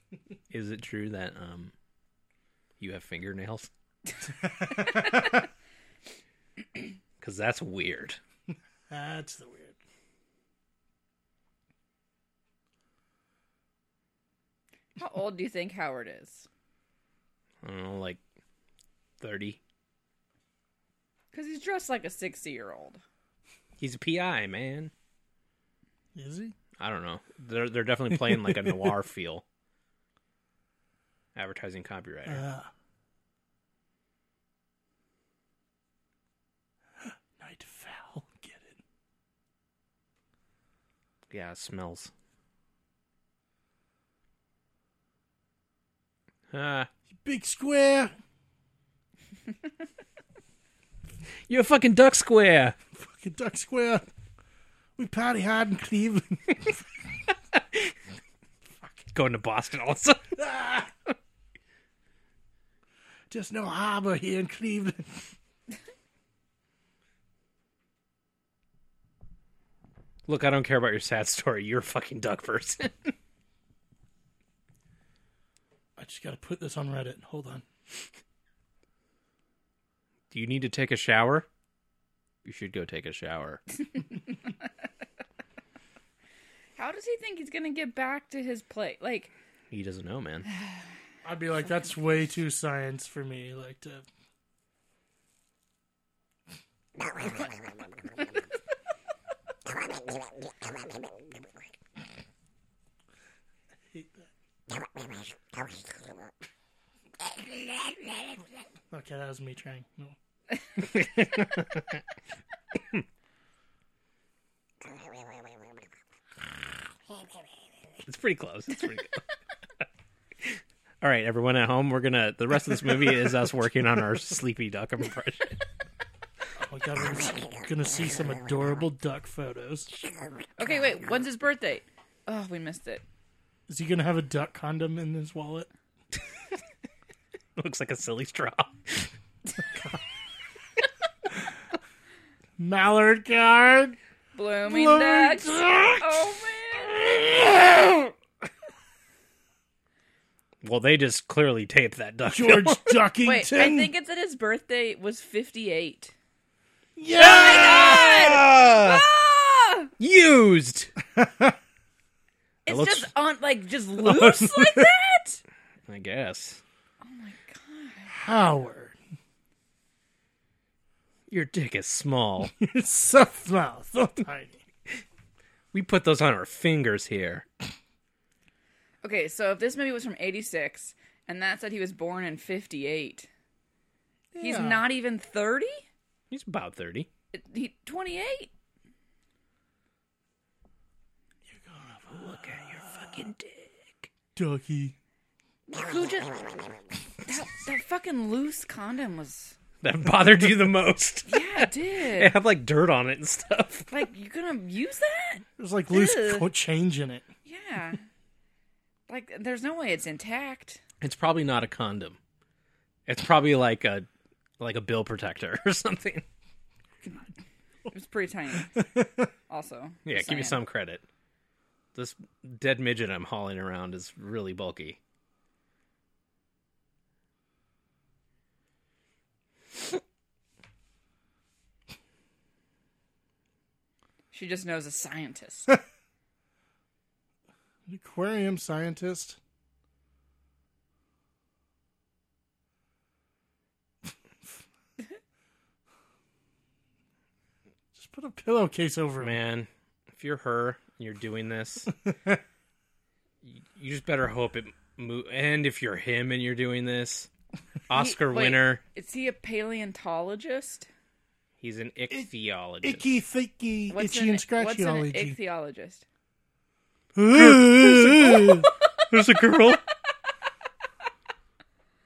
is it true that um you have fingernails? Cuz that's weird. That's the weird. How old do you think Howard is? I don't know, like 30. Because he's dressed like a 60 year old. He's a PI, man. Is he? I don't know. They're they're definitely playing like a noir feel. Advertising copywriter. Uh, Night foul. Get it. yeah, it smells. Ah, Big square. you're a fucking duck square. Fucking duck square. We party hard in Cleveland. Going to Boston also. Ah! Just no harbor here in Cleveland. Look, I don't care about your sad story. You're a fucking duck person. I just gotta put this on Reddit. Hold on. Do you need to take a shower? You should go take a shower. How does he think he's going to get back to his plate? Like, He doesn't know, man. I'd be like, that's way too science for me. Like to. Hate that. Okay, that was me trying. No. It's pretty close. It's pretty good. All right, everyone at home, we're gonna. The rest of this movie is us working on our sleepy duck impression. Oh god, we're gonna see some adorable duck photos. okay, wait, when's his birthday? Oh, we missed it. Is he gonna have a duck condom in his wallet? Looks like a silly straw. Mallard card. Blooming Blooming Dutch. Dutch. Oh, man. Well, they just clearly taped that duck. George Duckington. Wait, I think it said his birthday was 58. Ah! Ah! used. It's looks- just on, like, just loose like that? I guess Howard. your dick is small. It's so small, so tiny. we put those on our fingers here. Okay, so if this movie was from 86 and that said he was born in 58, he's Yeah. not even 30? He's about thirty. He 28? Look at your fucking dick. Ducky. Who just that, that fucking loose condom was That bothered you the most. Yeah, it It did. had like dirt on it and stuff. Like you gonna use that? There's like loose Ew. co- change in it. Yeah. Like there's no way it's intact. It's probably not a condom. It's probably like a like a bill protector or something. It's pretty tiny. Also, Yeah, just give me saying. some credit. This dead midget I'm hauling around is really bulky. She just knows a scientist. An aquarium scientist. Just put a pillowcase over him. Man, if you're her and you're doing this, y- you just better hope it mo- and if you're him and you're doing this, Oscar wait. winner, Is he a paleontologist? he's an ichthyologist. Icky, thicky, itchy, and what's an scratchyology. ichthyologist? There's a girl.